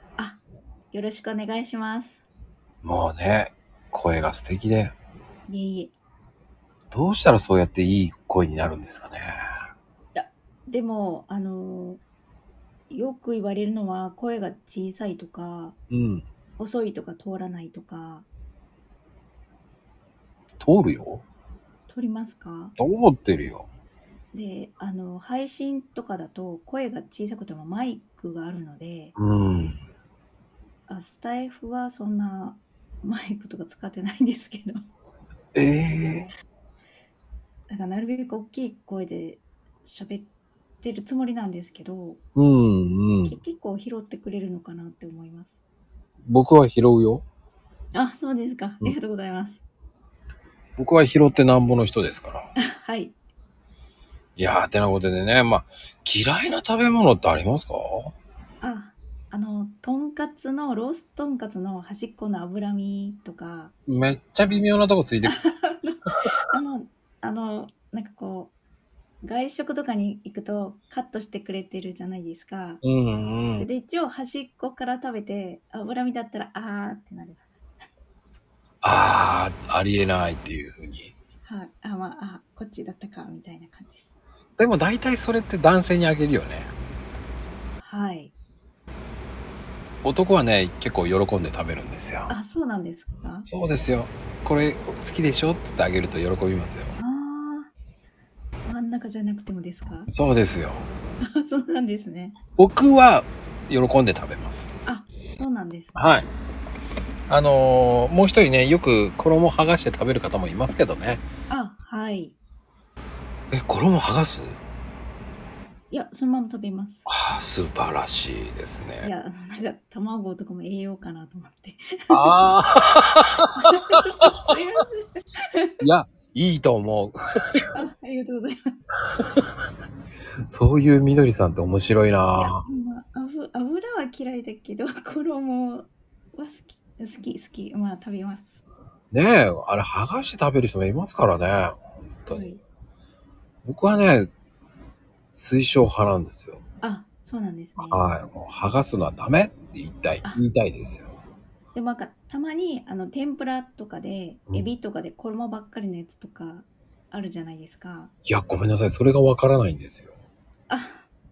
あ、よろしくお願いします。もうね、声が素敵で、いえいえ。どうしたらそうやっていい声になるんですかね。でも、あのーよく言われるのは、声が小さいとか、うん、細いとか通らないとか、通るよ。通りますか通ってるよ。で、あの、配信とかだと、声が小さくてもマイクがあるので、うん。あスタイフはそんなマイクとか使ってないんですけど、 ええだからなるべく大きい声で喋ってるつもりなんですけど、うんうけん。結構拾ってくれるのかなって思います。僕は拾うよ。あ、そうですか。ありがとうございます。僕は拾ってなんぼの人ですから。はい。いやー、てなことでね、まあ、嫌いな食べ物ってありますかあ、あの、とんかつの、ロースとんかつの端っこの脂身とか、めっちゃ微妙なとこついてくる。あの、あの、なんかこう、外食とかに行くとカットしてくれてるじゃないですか。うんうそれん。で一応端っこから食べて、あ脂身だったら、あーってなります。あー、ありえないっていうふうに。はい。あ、まあ、あ、こっちだったか、みたいな感じです。でも大体それって男性にあげるよね。はい。男はね、結構喜んで食べるんですよ。あ、そうなんですかそうですよ。これ好きでしょって言ってあげると喜びますよ。あー。真ん中じゃなくてもですか そうですよ。あそうなんですね。僕は喜んで食べます。そうなんです、ね。はい。あのーもう一人ね、よく衣剥がして食べる方もいますけどね。あ、はい。え、衣剥がすいや、そのまま食べます。ああ、素晴らしいですい ね。や、あのなんか卵とかも栄養かなと思 って。ああ、すいませんいや、いいと思う。あ。ありがとうございます。そういうみどりさんって面白いいやなまあ、油油は嫌いだけど、衣は好き、好き、好き。まあ、食べます。ねえ、あれ剥がして食べる人もいますからね。本当はに。い僕はね、推奨派なんですよ。あ、そうなんですね。はい。もう剥がすのはダメって言いたいあ、言いたいですよ。でもなんか、たまに、あの、天ぷらとかで、うんエビとかで衣ばっかりのやつとか、あるじゃないですか。いや、ごめんなさい。それがわからないんですよ。あ、